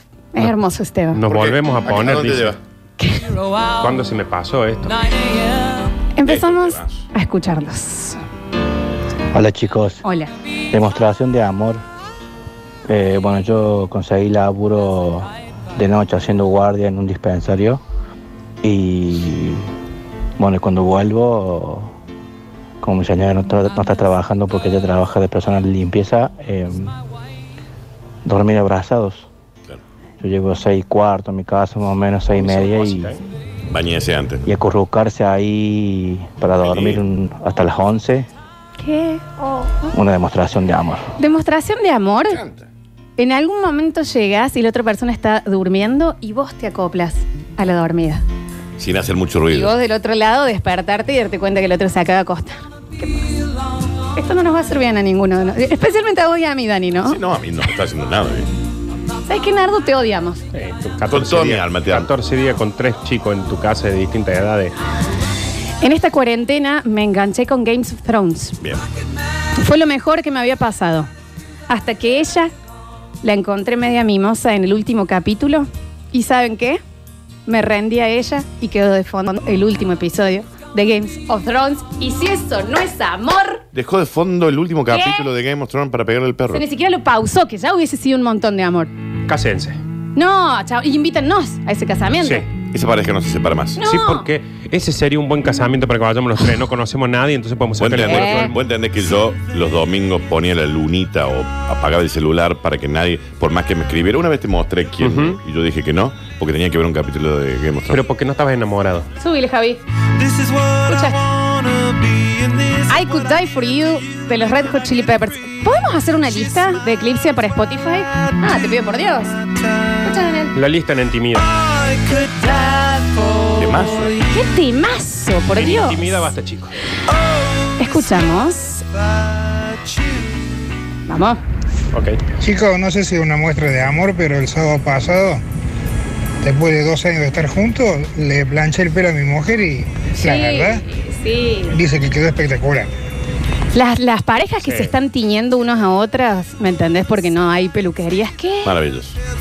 Es hermoso este tema. Nos ¿Por qué? volvemos a qué- poner, dónde dice. lleva? ¿Cuándo se me pasó esto? Empezamos Este temazo. a escucharlos. Hola chicos, Hola. demostración de amor. Eh, bueno, yo conseguí laburo de noche haciendo guardia en un dispensario y bueno, cuando vuelvo, como mi señora no, tra- no está trabajando porque ella trabaja de personal de limpieza, eh, dormir abrazados. Claro. Yo llego seis cuartos a mi casa, más o menos seis y media y, Bañese antes. y acurrucarse ahí para dormir un- hasta las 11, ¿Qué? Oh. una demostración de amor. Demostración de amor. Me encanta. En algún momento llegas y la otra persona está durmiendo y vos te acoplas a la dormida. Sin hacer mucho Y vos ruido. del otro lado despertarte y darte cuenta que el otro se acaba de acostar. ¿Qué pasa? Esto no nos va a hacer bien a ninguno de nosotros. Especialmente a vos y a mí, Dani, ¿no? Sí, no, a mí no me está haciendo nada. ¿eh? bien. ¿Sabes qué, Nardo? Te odiamos. Eh, tú, Con toda mi días, alma te amo. 14 días con tres chicos en tu casa de distintas edades. En esta cuarentena me enganché con Games of Thrones. Bien. Fue lo mejor que me había pasado. Hasta que ella la encontré media mimosa en el último capítulo. ¿Y saben qué? Me rendí a ella y quedó de fondo el último episodio de Games of Thrones. Y si eso no es amor, Dejó de fondo el último capítulo de Game of Thrones para pegarle al se perro. ni siquiera lo pausó, que ya hubiese sido un montón de amor. Cásense. No, chao. Y invítanos a ese casamiento. Sí. Esa pareja no se separa más. No. Sí, porque ese sería un buen casamiento para que vayamos los tres. No conocemos a nadie, entonces podemos Vos sacar el cuero Eh. a todo el entendés, mundo. vos entendés que yo los domingos ponía la lunita o apagaba el celular para que nadie, por más que me escribiera, una vez te mostré quién Ujú. y yo dije que no, porque tenía que ver un capítulo de Game of Pero Thrones. porque no estabas enamorado. Súbile, Javi. Escucha esto. I Could Die For You de los Red Hot Chili Peppers. ¿Podemos hacer una lista de Eclipse para Spotify? Ah, te pido por Dios. Escucha, Daniel. La lista en intimida. ¿Qué más? ¡Qué temazo, por En Dios! intimida basta, chicos. Escuchamos. Vamos. Ok. Chicos, no sé si es una muestra de amor, pero el sábado pasado, después de dos años de estar juntos, le planché el pelo a mi mujer y la ¿eh? verdad sí. dice que quedó espectacular. Las, las parejas que Sí. se están tiñendo unos a otras, ¿me entendés? Porque no hay peluquerías. ¿Qué? Maravilloso.